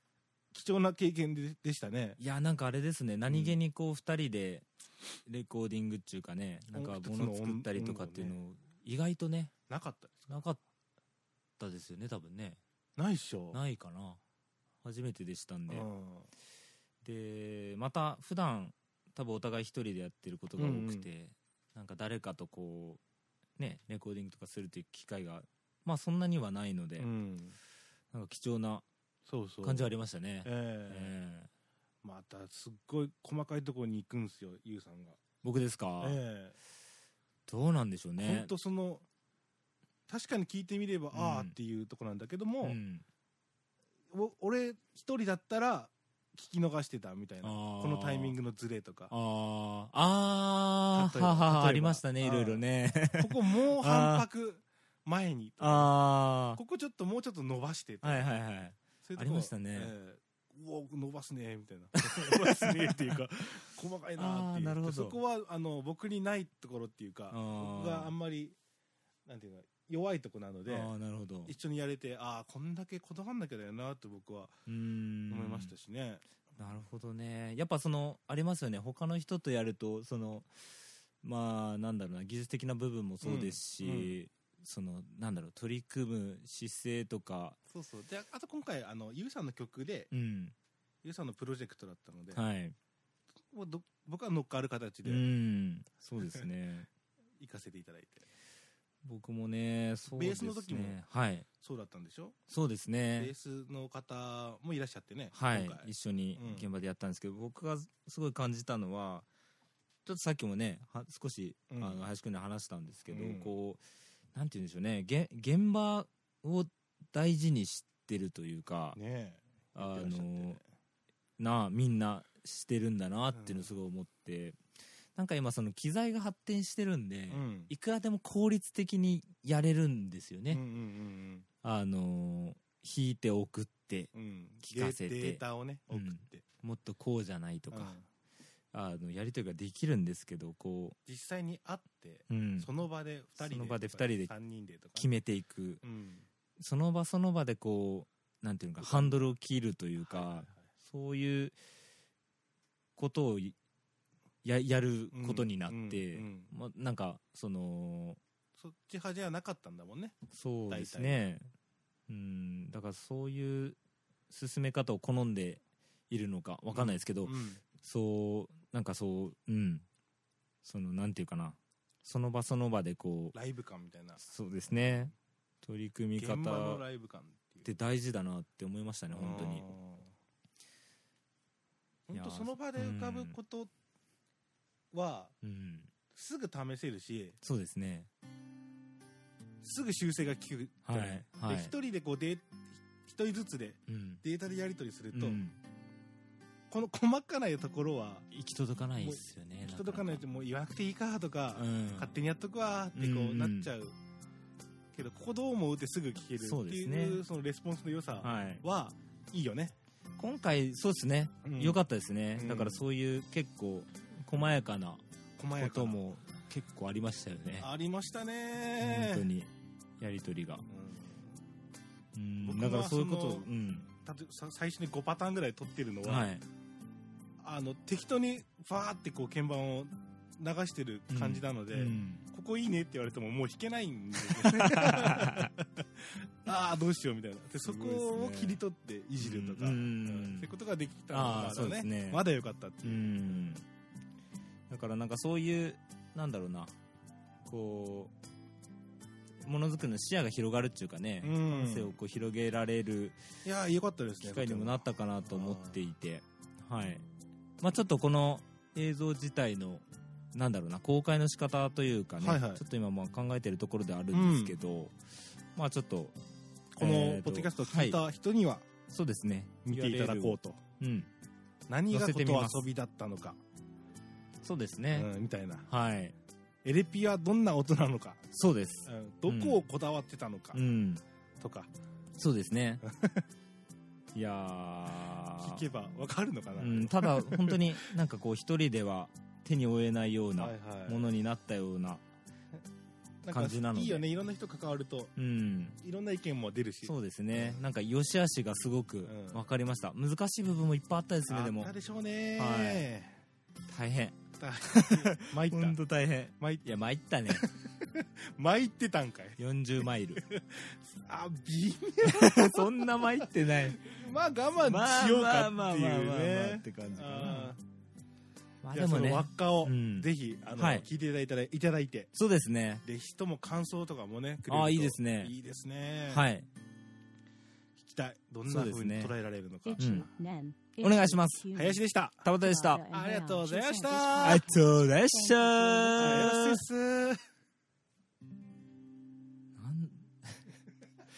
貴重な経験ででしたねいやなんかあれですね何気にこう2人でレコーディングっていうかねなんか一つの物作ったりとかっていうのを意外とねなかったですなかったですよね多分ねないっしょないかな初めてでしたんで、うんでまた普段多分お互い一人でやってることが多くて、なんか誰かとこうねレコーディングとかするっていう機会がまあそんなにはないので、うんなんか貴重なそうそう感じはありましたね、ええええまたすっごい細かいところに行くんですよゆうさんが僕ですか、ええどうなんでしょうねほんとその確かに聞いてみれば、うんああっていうとこなんだけども、うんお俺一人だったら聞き逃してたみたいなあーこのタイミングのズレとかあああ例ーえばはは例えば はありましたねいろいろねここもう反拍前にとかあここちょっともうちょっと伸ばしてとあかはいはいはいそういうとこありましたねええうお伸ばすねみたい な伸ばすねっていうか細かいなっていうあーなるほどそこはあの僕にないところっていうかあー僕があんまりなんていうの弱いとこなのでああなるほど一緒にやれてああこんだけこだわんなきゃだよなと僕はうーん思いましたしね、なるほどねやっぱそのありますよね他の人とやるとそのまあなんだろうな技術的な部分もそうですうし、んそのなんだろう取り組む姿勢とかそうそうであと今回あのゆうさんの曲でうんゆうさんのプロジェクトだったので、はいもうど僕は乗っかる形うでんそうですね行かせていただいて、 僕もねそうですねベースの時もはいそうだったんでしょそうですベねースの方もいらっしゃってねはい今回一緒にうん現場でやったんですけど、僕がすごい感じたのはちょっとさっきもねは少し、うんあの林くんに話したんですけど、うんこうなんて言うんでしょうねげ現場を大事にしてるというか、ねえあ言ってらっしゃってのねなみんなしてるんだなっていうのをすごい思って、なんか今その機材が発展してるんで、うんいくらでも効率的にやれるんですよね、うんうんあの弾いて送ってうんうん聞かせてデデータをねう送っんてもっとこうじゃないととか、あのやり取りができるんですけどこ実際に会ってう、うん、その場で2人でその場でとか二人で3人でとか決めていくうんその場その場でこうなんていうのかハンドルを切るというか、はいはいはいそういうことをいややることになって、うんうんうんま、なんかそのそっち派じゃなかったんだもんねそうですねうんだからそういう進め方を好んでいるのかわかんないですけど、うんそうなんかそううんそのなんていうかなその場その場でこうライブ感みたいなそうですね取り組み現場の方っライブ感っていうて大事だなって思いましたね本当にうんいや本当その場で浮かぶことはうんすぐ試せるしそうですねすぐ修正が効くはいではい一人でこうデー一人ずつでうん、データでやり取りするうと、ん、この細かなところは行き届かないですよね行き届かないともう言わなくていいかとか、うん勝手にやっとくわってこうんううんなっちゃう、けどここどう思うってすぐ聞けるそうってでいすうねそのレスポンスの良さはい、はいいよね、今回そうですねうん良かったですね、うんだからそういう結構細やかな細こやかとなも結構ありましたよねありましたね本当にやり取りがうん僕だはからそういうことそをのうんたとさ最初に5パターンぐらい取ってるのは、はいあの適当にファーってこう鍵盤を流してる感じなので、うんここいいねって言われてももう弾けないんですよ ねああどうしようみたいなでそこを切り取っていじるとか、うんうんそういうことができたのがあーそうですねまだ良かったっていうう、んだからなんかそういうなんだろうなこうものづくりの視野が広がるっていうかね、うん感性をこう広げられるいやー良かったですね機会にもなったかなと思っていて、はいまあ、ちょっとこの映像自体のなんだろうな公開の仕方というかね、はいはいちょっと今まあ考えてるところではあるんですけど、まあちょっとこのポッドキャストを聞いはた人にはそうですね見ていただこうと、う、うん、何が載こせてみますと遊びだったのか、そうですね、うんみたいなはいエレピはどんな音なのか、そうですうんどこをこだわってたのかうんとか、そうで すねいや聞ーけばわかるのかな、うん、ただ本当になんかこう一人では手に負えないようなはいはいものになったような、なんか感じなのでいいよねいろんな人関わるとうん、いろんな意見も出るしそうですね、うんなんか良し悪しがすごくうん分かりました、難しい部分もいっぱいあったですねであっもたでしょうね、は大変だ 参った本当大変参っいや参ったね参ってたんかい40マ イルあ微そんな参ってない妙 まあ我慢しようかっていうねて感じかあなまーじゃあであもそねの輪っかをうんぜひあのはい聞いていただいたらいただいてそうですねぜひとも感想とかもねくれるとああいいですねいいですねはい聞きたいどんなそ風うでにすね捉えられるのかうんお願いします。林でした田畑ででししたた。ありがとうございましたありがとうございましああたりがとうございます